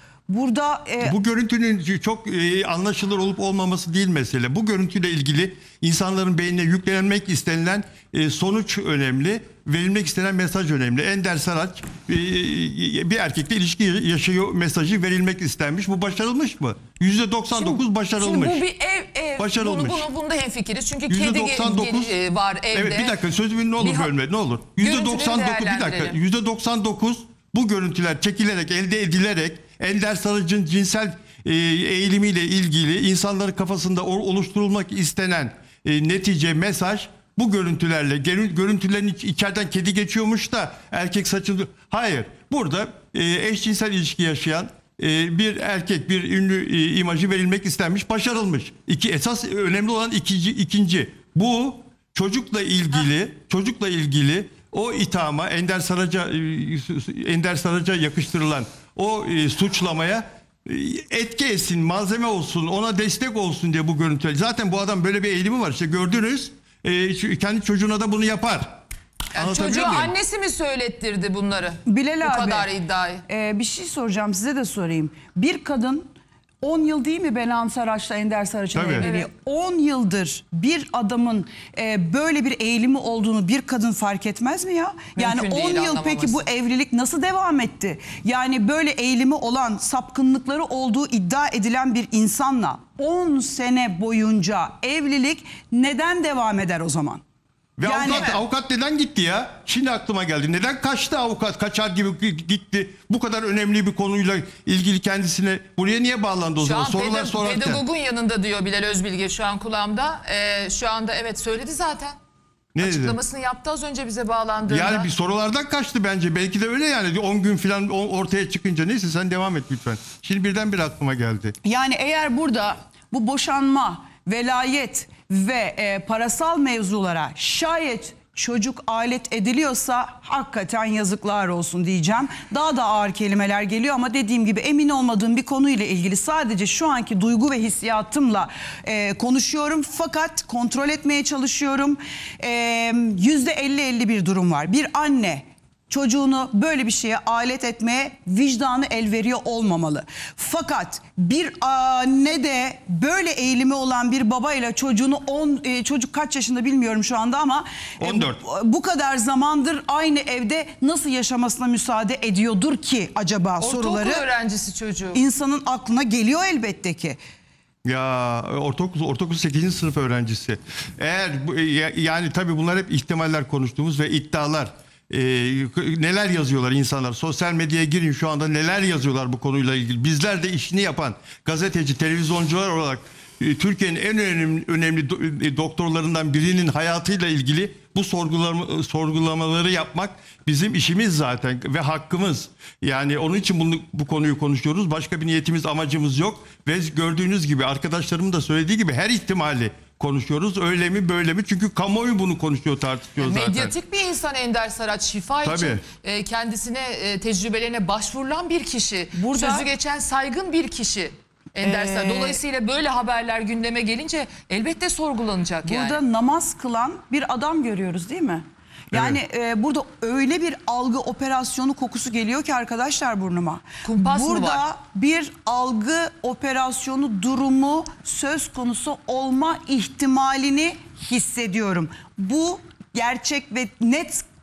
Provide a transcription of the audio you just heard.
Burada e, Bu görüntünün çok e, anlaşılır olup olmaması değil mesele. Bu görüntüyle ilgili insanların beynine yüklenmek istenilen e, sonuç önemli. Verilmek istenen mesaj önemli. Ender Saraç e, bir erkekle ilişki yaşıyor mesajı verilmek istenmiş. Bu başarılmış mı? %99 başarılmış. Şimdi bu bir ev, ev. Başarılmış. Bunu, bunu, bunda hemfikiriz. Çünkü kedi ge- %99 ge- var evde. Evet bir dakika sözümün ne olur Bir bölme ne olur. Görüntüleri %99 bir dakika. değerlendirelim. %99 bu görüntüler çekilerek elde edilerek Ender Sarıcı'nın cinsel e, eğilimiyle ilgili insanların kafasında oluşturulmak istenen e, netice mesaj bu görüntülerle görü- görüntülerin iç- içeriden kedi geçiyormuş da erkek saçını hayır burada e, eşcinsel ilişki yaşayan bir erkek bir ünlü imajı verilmek istenmiş başarılmış. İki esas önemli olan ikinci ikinci bu çocukla ilgili çocukla ilgili o ithama Ender Saraca Ender Saraca yakıştırılan o e, suçlamaya e, etki etsin, malzeme olsun, ona destek olsun diye bu görüntüler. Zaten bu adam böyle bir eğilimi var. İşte gördünüz. e, kendi çocuğuna da bunu yapar. Yani çocuğa muyum? annesi mi söylettirdi bunları? Bilal Bu abi. kadar iddiayı. e, bir şey soracağım size de sorayım. Bir kadın 10 yıl değil mi Benan Saraç'la Ender Saraç'ın Tabii. evliliği? Evet. 10 yıldır bir adamın e, böyle bir eğilimi olduğunu bir kadın fark etmez mi ya? yani Mümkün 10 değil, yıl peki bu evlilik nasıl devam etti? Yani böyle eğilimi olan, sapkınlıkları olduğu iddia edilen bir insanla 10 sene boyunca evlilik neden devam eder o zaman? Ve Yani- avukat, avukat neden gitti ya? Şimdi aklıma geldi. Neden kaçtı avukat? Kaçar gibi gi- gitti. Bu kadar önemli bir konuyla ilgili kendisine buraya niye bağlandı o Şu zaman? an Sorular peda- sorarken. pedagogun yanında diyor Bilal Özbilge şu an kulağımda. Ee, şu anda evet söyledi zaten. Ne dedi? Açıklamasını yaptı az önce bize bağlandığında. Yani bir sorulardan kaçtı bence. Belki de öyle yani. 10 gün falan o- ortaya çıkınca. Neyse sen devam et lütfen. Şimdi birdenbire aklıma geldi. Yani eğer burada bu boşanma, velayet ve e, parasal mevzulara şayet çocuk alet ediliyorsa hakikaten yazıklar olsun diyeceğim. Daha da ağır kelimeler geliyor ama dediğim gibi emin olmadığım bir konuyla ilgili sadece şu anki duygu ve hissiyatımla e, konuşuyorum. Fakat kontrol etmeye çalışıyorum. E, Yüzde elli elli bir durum var. Bir anne çocuğunu böyle bir şeye alet etmeye vicdanı el veriyor olmamalı. Fakat bir anne de böyle eğilimi olan bir babayla çocuğunu 10 çocuk kaç yaşında bilmiyorum şu anda ama e, 14. bu, bu kadar zamandır aynı evde nasıl yaşamasına müsaade ediyordur ki acaba soruları Ortaokul öğrencisi çocuğu. insanın aklına geliyor elbette ki. Ya ortaokul ortaokul 8. sınıf öğrencisi. Eğer bu- ya- yani tabii bunlar hep ihtimaller konuştuğumuz ve iddialar. Ee, neler yazıyorlar insanlar? Sosyal medyaya girin şu anda neler yazıyorlar bu konuyla ilgili. Bizler de işini yapan gazeteci, televizyoncular olarak e, Türkiye'nin en önemli, önemli e, doktorlarından birinin hayatıyla ilgili bu sorgulama, sorgulamaları yapmak bizim işimiz zaten ve hakkımız. Yani onun için bunu, bu konuyu konuşuyoruz. Başka bir niyetimiz, amacımız yok. Ve gördüğünüz gibi arkadaşlarımın da söylediği gibi her ihtimali konuşuyoruz. Öyle mi böyle mi? Çünkü kamuoyu bunu konuşuyor, tartışıyor zaten. Medyatik bir insan Ender Saraç şifa için Tabii. e, kendisine e, tecrübelerine başvurulan bir kişi. Burada- Sözü geçen saygın bir kişi. Ender Saraç. Ee, Dolayısıyla böyle haberler gündeme gelince elbette sorgulanacak yani. Burada namaz kılan bir adam görüyoruz değil mi? Yani e, burada öyle bir algı operasyonu kokusu geliyor ki arkadaşlar burnuma. Kumpas mı burada var? bir algı operasyonu durumu söz konusu olma ihtimalini hissediyorum. Bu gerçek ve net